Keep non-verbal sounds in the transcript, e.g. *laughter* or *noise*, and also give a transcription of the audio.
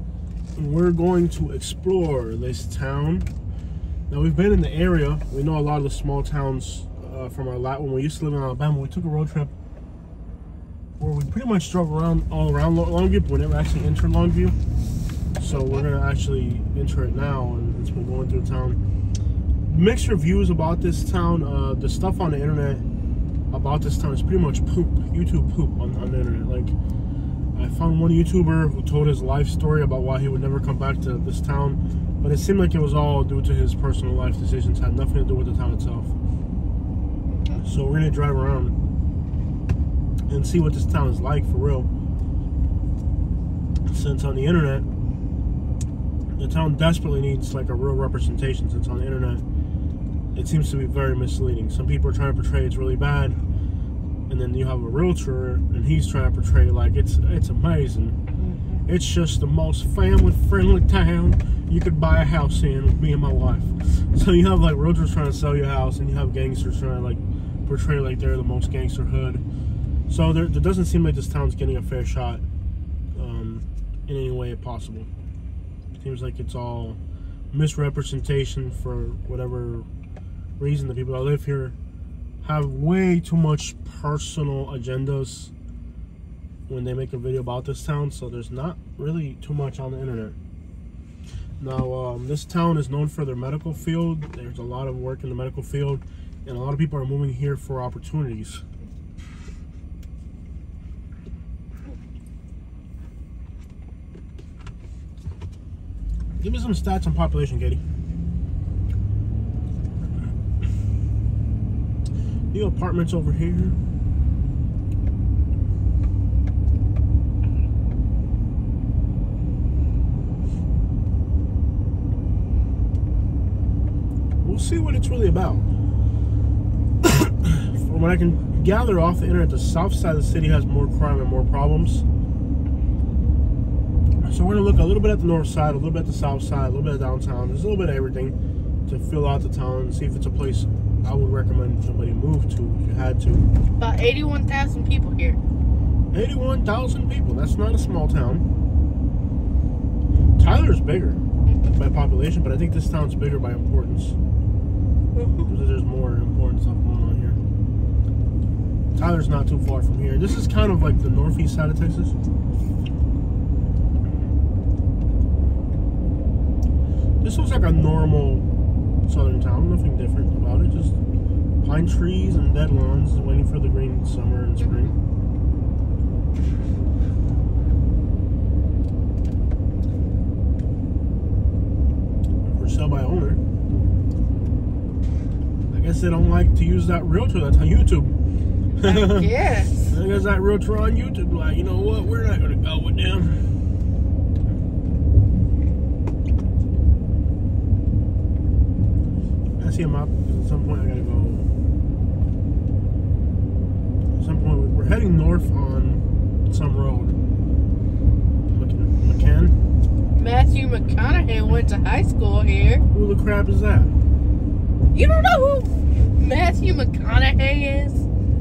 And we're going to explore this town. Now, we've been in the area. We know a lot of the small towns uh, from our lot. When we used to live in Alabama, we took a road trip where we pretty much drove around all around Longview, but we never actually entered Longview. So we're gonna actually enter it now, and it's been going through town. Mixed reviews about this town. Uh, the stuff on the internet about this town is pretty much poop. YouTube poop on, on the internet. Like, I found one YouTuber who told his life story about why he would never come back to this town, but it seemed like it was all due to his personal life decisions. Had nothing to do with the town itself. So we're gonna drive around and see what this town is like for real. Since on the internet, the town desperately needs like a real representation. Since on the internet, it seems to be very misleading. Some people are trying to portray it's really bad, and then you have a realtor and he's trying to portray like it's it's amazing. Mm-hmm. It's just the most family-friendly town you could buy a house in with me and my wife. So you have like realtors trying to sell your house, and you have gangsters trying to like portray like they're the most gangster hood. So there, there doesn't seem like this town's getting a fair shot um, in any way possible. Seems like it's all misrepresentation for whatever reason the people that live here have way too much personal agendas when they make a video about this town so there's not really too much on the internet. Now um, this town is known for their medical field. There's a lot of work in the medical field and a lot of people are moving here for opportunities. Give me some stats on population katie New apartments over here. We'll see what it's really about. *coughs* From what I can gather off the internet, the south side of the city has more crime and more problems. So we're gonna look a little bit at the north side, a little bit at the south side, a little bit of downtown. There's a little bit of everything to fill out the town and see if it's a place I would recommend somebody move to if you had to. About 81,000 people here. 81,000 people. That's not a small town. Tyler's bigger mm-hmm. by population, but I think this town's bigger by importance. Mm-hmm. Because there's more important stuff going on here. Tyler's not too far from here. This is kind of like the northeast side of Texas. This looks like a normal southern town. Nothing different about it. Just pine trees and dead lawns waiting for the green summer and spring. For sale by owner. I guess they don't like to use that realtor that's on YouTube. Yes. *laughs* I guess that realtor on YouTube like, you know what, we're not gonna go with them. See a map at some point I gotta go. At some point we're heading north on some road. McCann. Matthew McConaughey went to high school here. Who the crap is that? You don't know who Matthew McConaughey is?